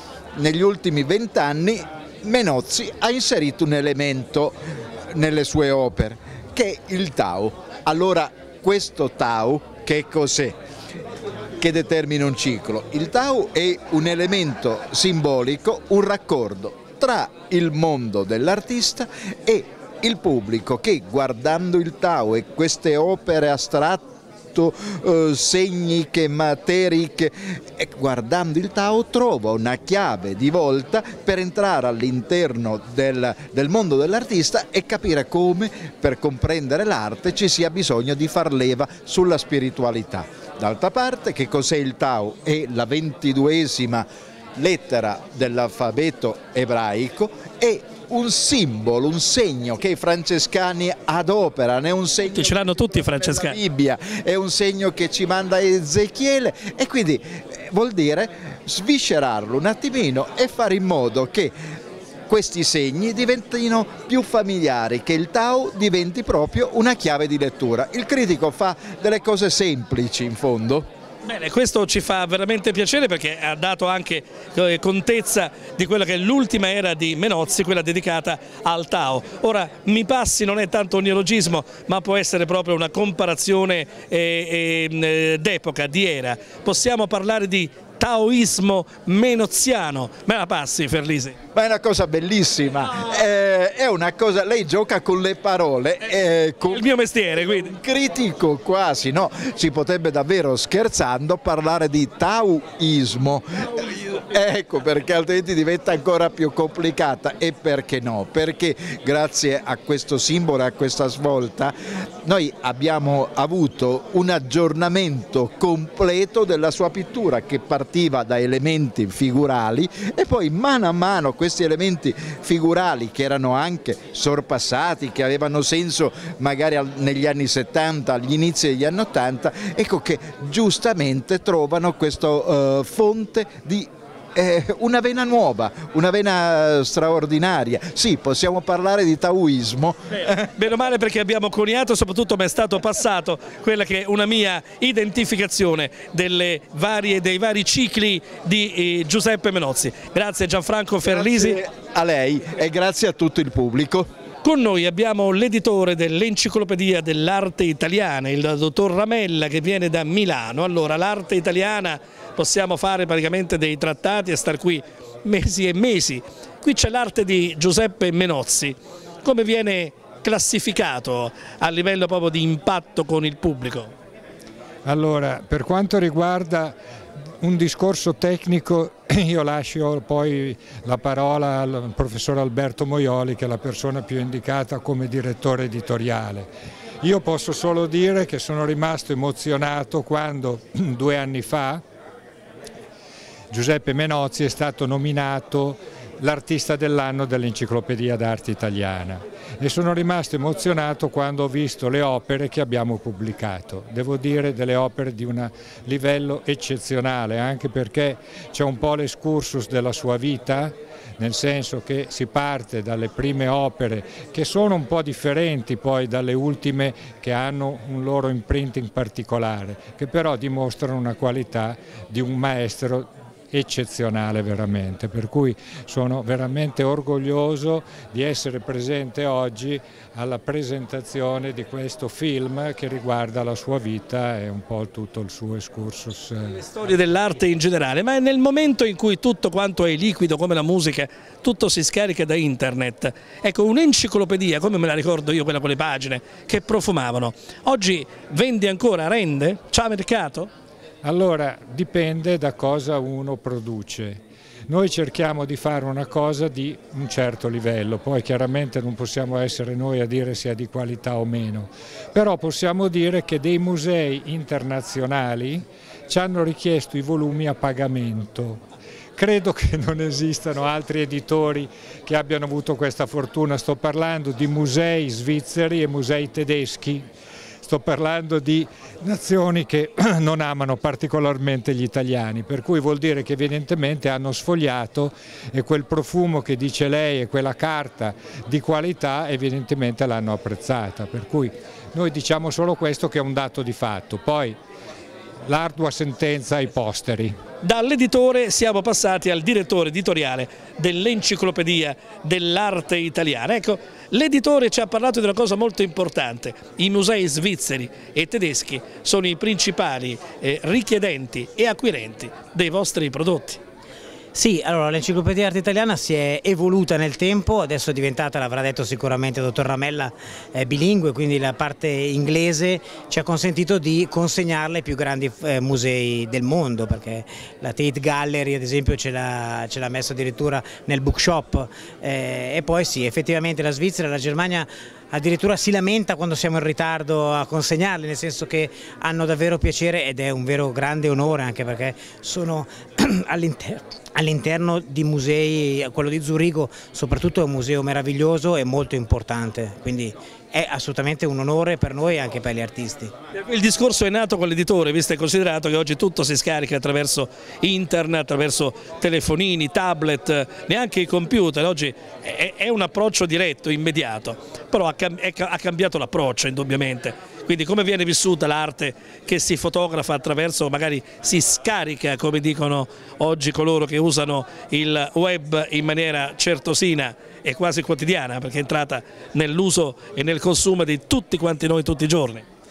negli ultimi vent'anni Menozzi ha inserito un elemento nelle sue opere, che è il Tao. Allora questo Tao che cos'è? Che determina un ciclo. Il Tao è un elemento simbolico, un raccordo tra il mondo dell'artista e il pubblico che guardando il Tao e queste opere astratte eh, segniche, materiche guardando il Tao trova una chiave di volta per entrare all'interno del, del mondo dell'artista e capire come per comprendere l'arte ci sia bisogno di far leva sulla spiritualità. D'altra parte che cos'è il Tao? È la ventiduesima lettera dell'alfabeto ebraico e un simbolo, un segno che i francescani adoperano, è un segno ce l'hanno tutti i francescani. Bibbia, è un segno che ci manda Ezechiele e quindi eh, vuol dire sviscerarlo un attimino e fare in modo che questi segni diventino più familiari, che il Tao diventi proprio una chiave di lettura. Il critico fa delle cose semplici in fondo Bene, questo ci fa veramente piacere perché ha dato anche eh, contezza di quella che è l'ultima era di Menozzi, quella dedicata al Tao. Ora, mi passi non è tanto un neologismo, ma può essere proprio una comparazione eh, eh, d'epoca, di era. Possiamo parlare di taoismo menoziano. Me la passi Ferlisi? Ma è una cosa bellissima, no. eh, è una cosa, lei gioca con le parole. Eh, con il mio mestiere quindi. Critico quasi, no? Si potrebbe davvero scherzando parlare di taoismo. Ecco perché altrimenti diventa ancora più complicata e perché no? Perché grazie a questo simbolo, a questa svolta, noi abbiamo avuto un aggiornamento completo della sua pittura che partiva da elementi figurali e poi mano a mano questi elementi figurali che erano anche sorpassati, che avevano senso magari negli anni 70, agli inizi degli anni 80, ecco che giustamente trovano questa uh, fonte di eh, una vena nuova, una vena straordinaria. Sì, possiamo parlare di taoismo. Beh, meno male perché abbiamo coniato, soprattutto mi è stato passato quella che è una mia identificazione varie, dei vari cicli di eh, Giuseppe Menozzi. Grazie Gianfranco Ferlisi. Grazie a lei e grazie a tutto il pubblico. Con noi abbiamo l'editore dell'Enciclopedia dell'Arte Italiana, il dottor Ramella che viene da Milano. Allora, l'arte italiana possiamo fare praticamente dei trattati e star qui mesi e mesi. Qui c'è l'arte di Giuseppe Menozzi. Come viene classificato a livello proprio di impatto con il pubblico? Allora, per quanto riguarda un discorso tecnico io lascio poi la parola al professor Alberto Moioli che è la persona più indicata come direttore editoriale. Io posso solo dire che sono rimasto emozionato quando due anni fa Giuseppe Menozzi è stato nominato l'artista dell'anno dell'Enciclopedia d'Arte Italiana e sono rimasto emozionato quando ho visto le opere che abbiamo pubblicato. Devo dire delle opere di un livello eccezionale, anche perché c'è un po' l'escursus della sua vita, nel senso che si parte dalle prime opere che sono un po' differenti poi dalle ultime che hanno un loro imprinting particolare, che però dimostrano una qualità di un maestro eccezionale veramente, per cui sono veramente orgoglioso di essere presente oggi alla presentazione di questo film che riguarda la sua vita e un po' tutto il suo excursus. Le storie dell'arte in generale, ma nel momento in cui tutto quanto è liquido come la musica, tutto si scarica da internet, ecco un'enciclopedia, come me la ricordo io quella con le pagine, che profumavano, oggi vende ancora, rende? C'ha mercato? Allora dipende da cosa uno produce. Noi cerchiamo di fare una cosa di un certo livello, poi chiaramente non possiamo essere noi a dire se è di qualità o meno, però possiamo dire che dei musei internazionali ci hanno richiesto i volumi a pagamento. Credo che non esistano altri editori che abbiano avuto questa fortuna, sto parlando di musei svizzeri e musei tedeschi sto parlando di nazioni che non amano particolarmente gli italiani, per cui vuol dire che evidentemente hanno sfogliato e quel profumo che dice lei e quella carta di qualità evidentemente l'hanno apprezzata, per cui noi diciamo solo questo che è un dato di fatto. Poi, l'ardua sentenza ai posteri. Dall'editore siamo passati al direttore editoriale dell'enciclopedia dell'arte italiana. Ecco, l'editore ci ha parlato di una cosa molto importante, i musei svizzeri e tedeschi sono i principali eh, richiedenti e acquirenti dei vostri prodotti. Sì, allora l'enciclopedia arte italiana si è evoluta nel tempo, adesso è diventata, l'avrà detto sicuramente il dottor Ramella, eh, bilingue, quindi la parte inglese ci ha consentito di consegnarla ai più grandi eh, musei del mondo, perché la Tate Gallery ad esempio ce l'ha messa addirittura nel bookshop. Eh, e poi sì, effettivamente la Svizzera e la Germania addirittura si lamenta quando siamo in ritardo a consegnarli, nel senso che hanno davvero piacere ed è un vero grande onore anche perché sono all'interno all'interno di musei, quello di Zurigo soprattutto è un museo meraviglioso e molto importante, quindi è assolutamente un onore per noi e anche per gli artisti. Il discorso è nato con l'editore, visto e considerato che oggi tutto si scarica attraverso internet, attraverso telefonini, tablet, neanche i computer, oggi è un approccio diretto, immediato, però ha cambiato l'approccio indubbiamente quindi come viene vissuta l'arte che si fotografa attraverso, magari si scarica come dicono oggi coloro che usano il web in maniera certosina e quasi quotidiana perché è entrata nell'uso e nel consumo di tutti quanti noi tutti i giorni.